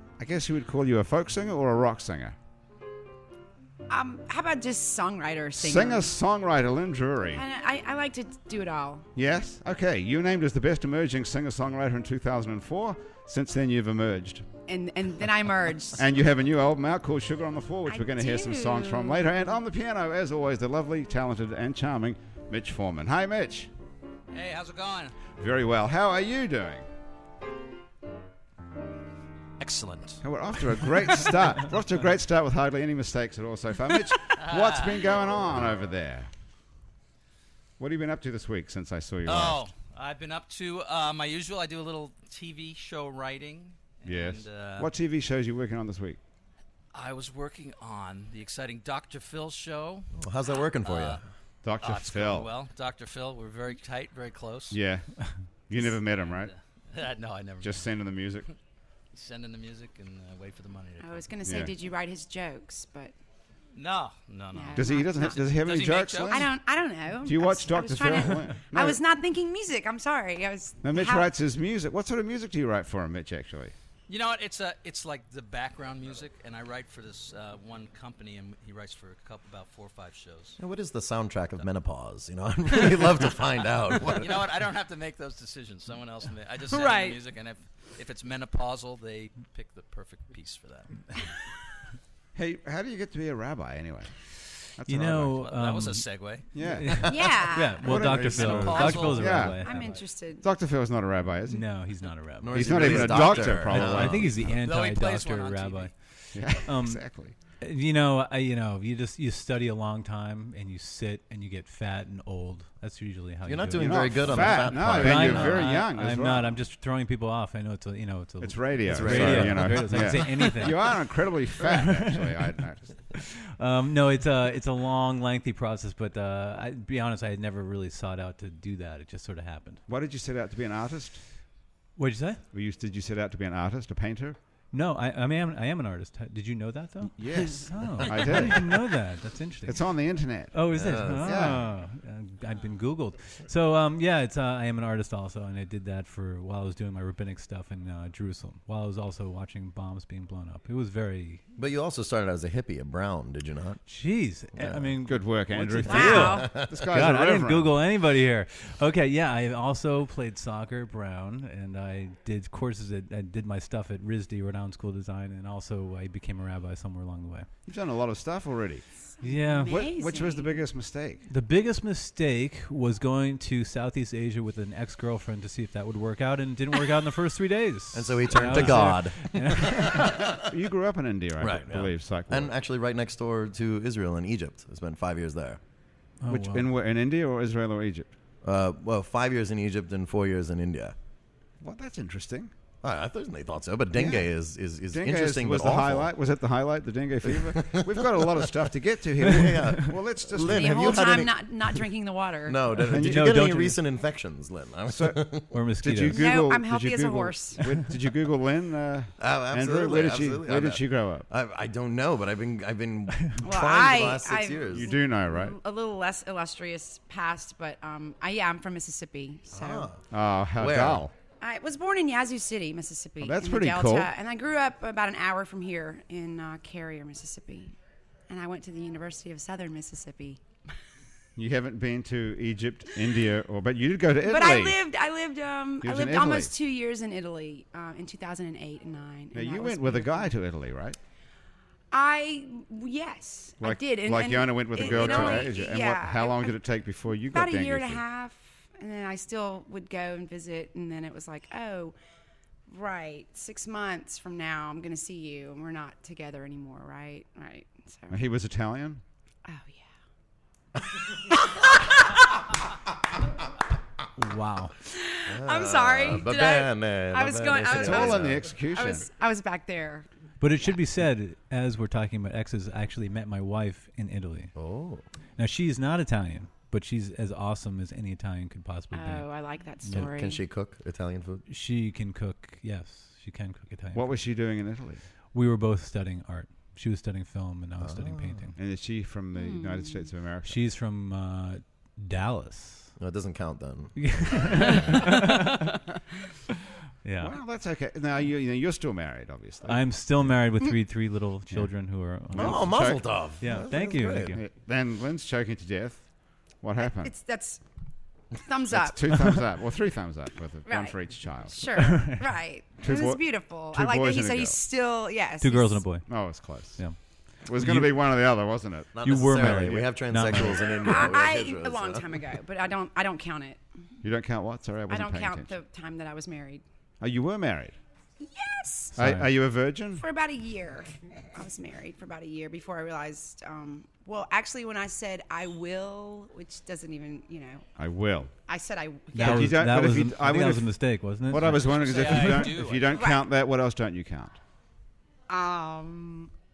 I guess you would call you a folk singer or a rock singer. Um, how about just songwriter, singer? Singer songwriter Lynn Drury. And I, I like to do it all. Yes? Okay. You were named as the best emerging singer songwriter in 2004. Since then, you've emerged. And and then I merged. And you have a new album out called Sugar on the Floor, which I we're going to hear some songs from do. later. And on the piano, as always, the lovely, talented, and charming Mitch Foreman. Hi, Mitch. Hey, how's it going? Very well. How are you doing? Excellent. Oh, We're off to a great start. We're off to a great start with hardly any mistakes at all so far. Mitch, what's been going on over there? What have you been up to this week since I saw you Oh, last? I've been up to uh, my usual. I do a little TV show writing. And, Yes. Uh, what TV shows are you working on this week? I was working on the exciting Dr. Phil show. Well, how's that working for you? Dr. Uh, it's going Oh, Phil. Well, Dr. Phil, we're very tight, very close. Uh, Yeah. You never met him, right? no, I never. Just sending the music. send in the music and uh, wait for the money to I come. was gonna say, Yeah. did you write his jokes? But No, no, no. Yeah. Does he? He doesn't. Have, does he have Does any he make jokes? jokes? Lynn? I don't. I don't know. Do you I watch was- I Dr. was trying Phil? to- No. I was not thinking music. I'm sorry. I was. No, Mitch how- writes his music. What sort of music do you write for him, Mitch? Actually, You know what? It's a, it's like the background music, and I write for this uh, one company, and he writes for a couple, about four or five shows. And What is the soundtrack of menopause? You know, I'd really love to find out. What- you know what? I don't have to make those decisions. Someone else may. I just send them Right. the music, and if, if it's menopausal, they pick the perfect piece for that. hey, how do you get to be a rabbi anyway? That's You what I know, Well, that was a um, segue. Yeah. Ah, Yeah. yeah. Well, What a Dr. nice Phil. man. Dr. Phil's a Yeah. rabbi. I'm Rabbi. interested. Dr. Phil's not a rabbi, is he? No, he's not a rabbi. Nor He's is he not really even a a doctor, I, probably. No. I think he's the Though he plays anti-doctor one on rabbi. TV. Yeah, Um, exactly. You know, I, you know, you just you study a long time and you sit and you get fat and old. That's usually how You're you not do it. doing You're very not good on fat, the no, fat you're part. I you're know, very I- young as I'm well. not. I'm just throwing people off. I know it's a you know it's a It's radio. It's so, radio. you know, radio, so I can say yeah. anything. You are incredibly fat, actually. I noticed. Um, no, it's a it's a long, lengthy process. But uh, I be honest, I had never really sought out to do that. It just sort of happened. Why did you set out to be an artist? What'd you say? Were you, did you set out to be an artist, a painter? No, I, I mean I'm- I am an artist. H- Did you know that though? Yes. Oh, I I did. didn't even know that. That's interesting. It's on the internet. oh, is it? Yes. Oh, Yeah. Uh, I've been Googled. So um, yeah, it's uh, I am an artist also, and I did that for while I was doing my rabbinic stuff in uh, Jerusalem, while I was also watching bombs being blown up. It was very, But you also started out as a hippie, a brown, did you not? jeez. I- I mean, Good work, What's Andrew. it Wow. This guy's God, a I didn't reverend. Google anybody here. Okay, yeah, I also played soccer at Brown, and I did courses at, I did my stuff at RISD, Rhode Island School of Design, and also I became a rabbi somewhere along the way. You've done a lot of stuff already. Yeah. Wh- which was the Amazing. biggest mistake? The biggest mistake was going to Southeast Asia with an ex girlfriend to see if that would work out, and it didn't work out in the first three days. And so he I turned to was there. God. You grew up in India, I Right, b- yeah. believe, psych And actually, right next door to Israel and Egypt. I spent five years there. Oh, Which wow. in, where- in India or Israel or Egypt? Uh, well, five years in Egypt and four years in India. Ah, Well, that's interesting. I I certainly thought so, but dengue Yeah. is, is, is Dengue interesting was but the awful. highlight. Was that the highlight? The dengue fever. We've got a lot of stuff to get to here. Well, let's just. Lynn, The have you whole had time any- not not drinking the water. No, did, did you- you No, get don't any do that. recent infections, Lynn? I was- So, or did mosquitoes. you Google? I'm did you healthy as a Google- horse. where- did you Google Lynn? Uh, Oh, Andrew, absolutely, where did she? absolutely. Where I'm did a- she grow up? I, I don't know, but I've been I've been trying I- for the last 6 I've- years. You do know, right? A little less illustrious past, but um, I, yeah, I'm from Mississippi, so Ah. Oh, how Where? dull. I was born in Yazoo City, Mississippi. Well, Oh, that's in the pretty Delta, cool. And I grew up about an hour from here in uh, Carrier, Mississippi, and I went to the University of Southern Mississippi. You haven't been to Egypt, India, or but you did go to Italy. But I lived, I lived, um, He I was in Italy. lived almost two years in Italy uh, in 2008 and nine. Now and you that went was with a guy to Italy, right? I yes, Like, I did. And, like and Yona went with a it- girl it to only- Asia. And what, yeah, how it- long did it take before you About got a down year here and a for- half, and then I still would go and visit, and then it was like, oh, right, six months from now I'm gonna see you, and we're not together anymore, right? Right. So, oh He was Italian. yeah. Wow. I'm sorry. Uh, Did I- Babane, I was Babane, Babane. going- I was- Ah, It's all in the execution. I was I was back there. But it should be said, as we're talking about exes, I actually met my wife in Italy. Oh, Now she's not Italian, but she's as awesome as any Italian could possibly Mm-hmm. Oh, I like that Can- story. can she cook Italian food? be. She can cook. Yes, she can cook Italian. what was she Oh. doing in Italy? we were both studying art. She was studying film, and I was studying painting. And is she from the Hmm. United States of America? She's from uh, Dallas. No, it doesn't count then. Yeah. Well, that's okay. Now you, you know, you're still married, obviously. I'm still married Hmm. with three three little children who are. um, Well, Oh, sorry. Mazel Tov. yeah. That's- Thank that's you. great. Thank you. Yeah. Then Lynn's choking to death. What happened? It's that's thumbs That's up. two thumbs up, or three thumbs up, with a, one Right. for each child. Sure. right. Two it boy- was beautiful. two I like that boys he and a said he's girl. still yes. Two girls he's- and a boy. Oh, it's close. Yeah. It was going to You- be one or the other, wasn't it? Not You were necessarily. married. We have Not transsexuals in India. I, We I a have long uh, heteros, time ago, but I don't I don't count it. You don't count what? Sorry, I I wasn't don't paying count attention. the time that I was married. Oh, you were married. Yes. Are, Sorry. are you a virgin? For about a year, I was married for about a year before I realized. Um, well, actually, when I said I will, which doesn't even you know, I will. I said I. That But you was, don't- that but if was, you- an- I I think would that was a have- mistering wasn't it? What I was wondering is Say if you I don't, do, if I you don't count that, what else don't you count? Um,